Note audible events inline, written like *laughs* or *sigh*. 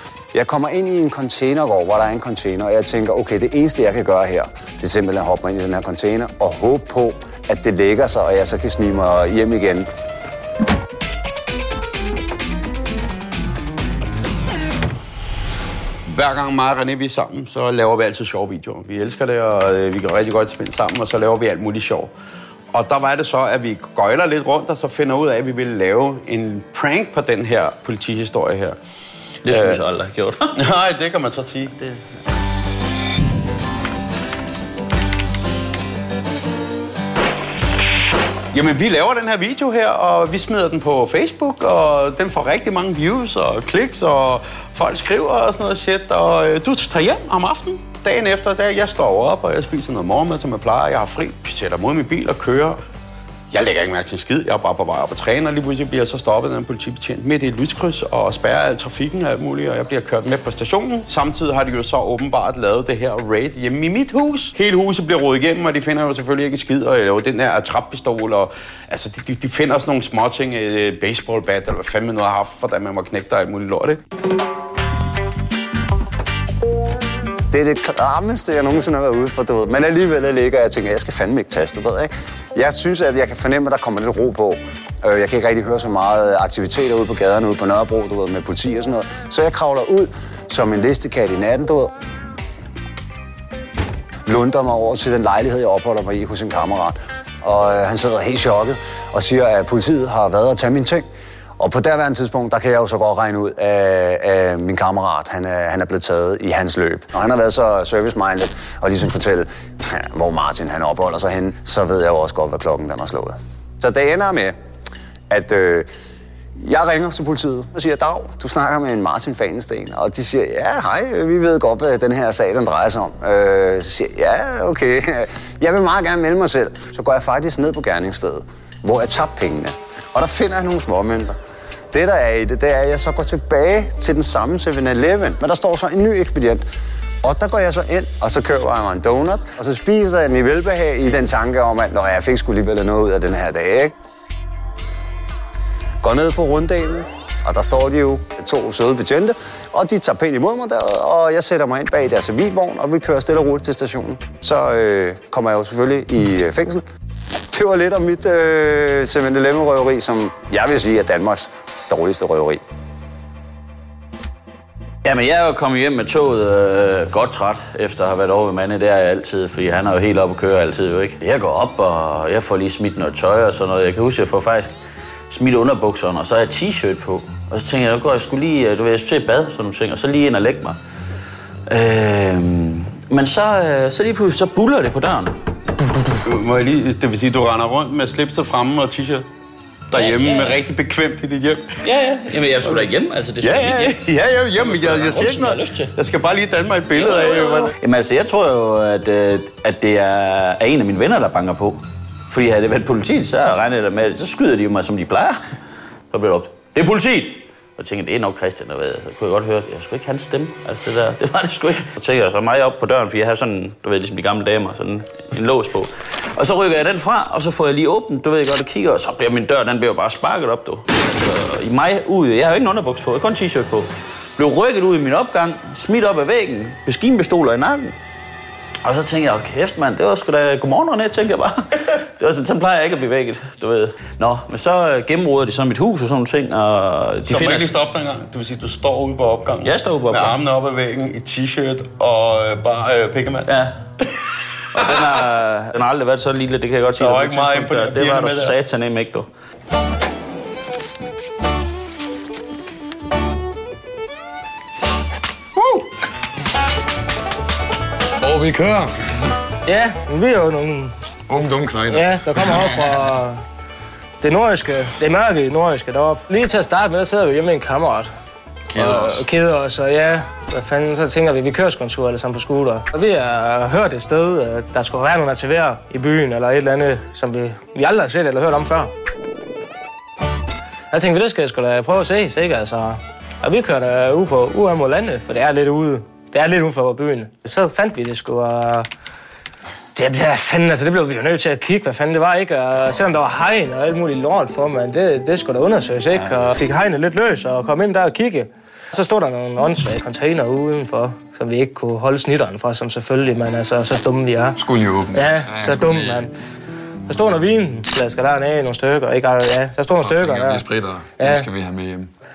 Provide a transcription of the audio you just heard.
Jeg kommer ind i en containergård, hvor der er en container, og jeg tænker, okay, det eneste, jeg kan gøre her, det er simpelthen at hoppe mig ind i den her container og håbe på, at det lægger sig, og jeg så kan snige mig hjem igen. Hver gang mig og René vi er sammen, så laver vi altid sjove videoer. Vi elsker det, og øh, vi kan rigtig godt spille sammen, og så laver vi alt muligt sjov. Og der var det så, at vi gøjler lidt rundt, og så finder ud af, at vi ville lave en prank på den her politihistorie her. Det skulle vi så aldrig have gjort. *laughs* Nej, det kan man så sige. det, Jamen, vi laver den her video her, og vi smider den på Facebook, og den får rigtig mange views og kliks, og folk skriver og sådan noget shit. Og øh, du tager hjem om aftenen, dagen efter, der jeg står op, og jeg spiser noget morgenmad, som jeg plejer. Jeg har fri, sætter mod min bil og kører. Jeg lægger ikke mærke til en skid. Jeg er bare på vej op og træner, og lige pludselig bliver jeg så stoppet af en politibetjent midt i et lyskryds og spærrer al trafikken og alt muligt, og jeg bliver kørt med på stationen. Samtidig har de jo så åbenbart lavet det her raid hjemme i mit hus. Hele huset bliver rodet igennem, og de finder jo selvfølgelig ikke en skid, og jo, den der trappistol, og altså, de, de, de finder sådan nogle småting, øh, baseballbat, eller hvad fanden man nu har haft, hvordan man må knække dig alt muligt lort, ikke? Det er det klammeste, jeg nogensinde har været ude for, du ved. Men alligevel ligger jeg og tænker, jeg skal fandme ikke taste, du ved, ikke? Jeg synes, at jeg kan fornemme, at der kommer lidt ro på. Øh, jeg kan ikke rigtig høre så meget aktiviteter ude på gaderne, ude på Nørrebro, du ved, med politi og sådan noget. Så jeg kravler ud som en listekat i natten, du ved. Lunder mig over til den lejlighed, jeg opholder mig i hos en kammerat. Og øh, han sidder helt chokket og siger, at politiet har været og tage mine ting. Og på derværende tidspunkt, der kan jeg jo så godt regne ud, at, at min kammerat, han er, han er blevet taget i hans løb. Og han har været så service-minded og ligesom fortælle, hvor Martin han opholder sig henne, så ved jeg jo også godt, hvad klokken den har slået. Så det ender med, at øh, jeg ringer til politiet og siger, Dag, du snakker med en Martin Fanesten. Og de siger, ja, hej, vi ved godt, hvad den her sag, den drejer sig om. Øh, så siger ja, okay, *laughs* jeg vil meget gerne melde mig selv. Så går jeg faktisk ned på gerningsstedet, hvor jeg tabte pengene. Og der finder jeg nogle småmønter. Det, der er i det, det er, at jeg så går tilbage til den samme 7-Eleven. Men der står så en ny ekspedient. Og der går jeg så ind, og så køber jeg mig en donut, og så spiser jeg den i velbehag i den tanke om, at når jeg fik skulle alligevel noget ud af den her dag, ikke? Går ned på runddelen, og der står de jo to søde betjente, og de tager pænt imod mig der, og jeg sætter mig ind bag deres civilvogn, og vi kører stille og roligt til stationen. Så øh, kommer jeg jo selvfølgelig i øh, fængsel. Det var lidt om mit øh, 7-Eleven-røveri, som jeg vil sige er Danmarks dårligste røveri. Jamen, jeg er jo kommet hjem med toget øh, godt træt, efter at have været over ved manden der altid, fordi han er jo helt oppe at køre altid, jo ikke? Jeg går op, og jeg får lige smidt noget tøj og sådan noget. Jeg kan huske, at jeg får faktisk smidt underbukserne, og så har jeg t-shirt på. Og så tænker jeg, nu går jeg skulle lige, øh, du ved, jeg til bad, sådan nogle ting, og så lige ind og lægge mig. Øh, men så, øh, så lige pludselig, så buller det på døren. Må jeg lige, det vil sige, du render rundt med slipset fremme og t-shirt derhjemme Ja, ja, ja. med rigtig bekvemt i dit hjem. Ja, ja. Jamen, jeg skulle da hjem, altså. Det er Ja, ja, hjem. ja, ja, jamen, jeg, jeg siger ikke noget. Jeg skal bare lige danne mig et billede af, hvordan... Jamen altså, jeg tror jo, at, øh, at det er, er en af mine venner, der banker på. Fordi havde det været politiet, så regnede jeg med, så skyder de jo mig, som de plejer. Så blev det op. Det er politiet! Og jeg tænkte, det er nok Christian, der ved. Så kunne jeg godt høre, at jeg skulle ikke hans stemme. Altså det der, *laughs* det var det sgu ikke. Så tænkte jeg så mig op på døren, for jeg har sådan, du ved, ligesom de gamle damer, sådan en lås på. Og så rykker jeg den fra, og så får jeg lige åbent, du ved jeg godt, og kigger, og så bliver min dør, den bliver bare sparket op, du. Altså, I mig ud, jeg har jo ikke en underbuks på, jeg har kun t-shirt på. Blev rykket ud i min opgang, smidt op ad væggen, beskinpistoler i nakken. Og så tænkte jeg, kæft mand, det var sgu da godmorgen, René, tænkte jeg bare. *laughs* Det var sådan, sådan plejer jeg ikke at blive vækket, du ved. Nå, men så øh, gennemroder de så mit hus og sådan nogle ting, og de Så finder... jeg lige stoppe dig en gang. Det vil sige, at du står ude på opgangen. Jeg står ude på Med opgangen. armene op ad væggen, i t-shirt og øh, bare øh, pikkemand. Ja. Og den har, den har aldrig været så lille, det kan jeg godt sige. Der var ikke meget imponerende Det var med der. satan ikke, du. Vi kører. Ja, men vi er jo nogle... Unge dumme knejder. Ja, der kommer op fra det nordiske, det mørke nordiske deroppe. Lige til at starte med, der sidder vi hjemme med en kammerat. Keder og, os. og keder os, og ja, hvad fanden, så tænker vi, vi kører sgu en tur alle sammen på scooter. Og vi har hørt et sted, at der skulle være nogle aktiverer i byen, eller et eller andet, som vi, vi aldrig har set eller hørt om før. Jeg tænkte, det skal jeg sgu da prøve at se, ikke? Altså, og vi kørte ud på ude mod landet, for det er lidt ude. Det er lidt uden for byen. Så fandt vi det sgu, og det, det, er fanden, altså, det blev vi jo nødt til at kigge, hvad fanden det var, ikke? Og selvom der var hegn og alt muligt lort for, man, det, det skulle da undersøges, ikke? Og fik hegnet lidt løs og kom ind der og kigge. Så stod der nogle åndssvage container udenfor, som vi ikke kunne holde snitteren for, som selvfølgelig, men altså, så dumme vi er. Skulle jo åbne. Ja, så dumme, mand. Der stod nogle vinflasker dernede, nogle stykker, ikke? Ja, der stod nogle stykker Ja. der. spritter. Ja. Den skal vi have med hjem.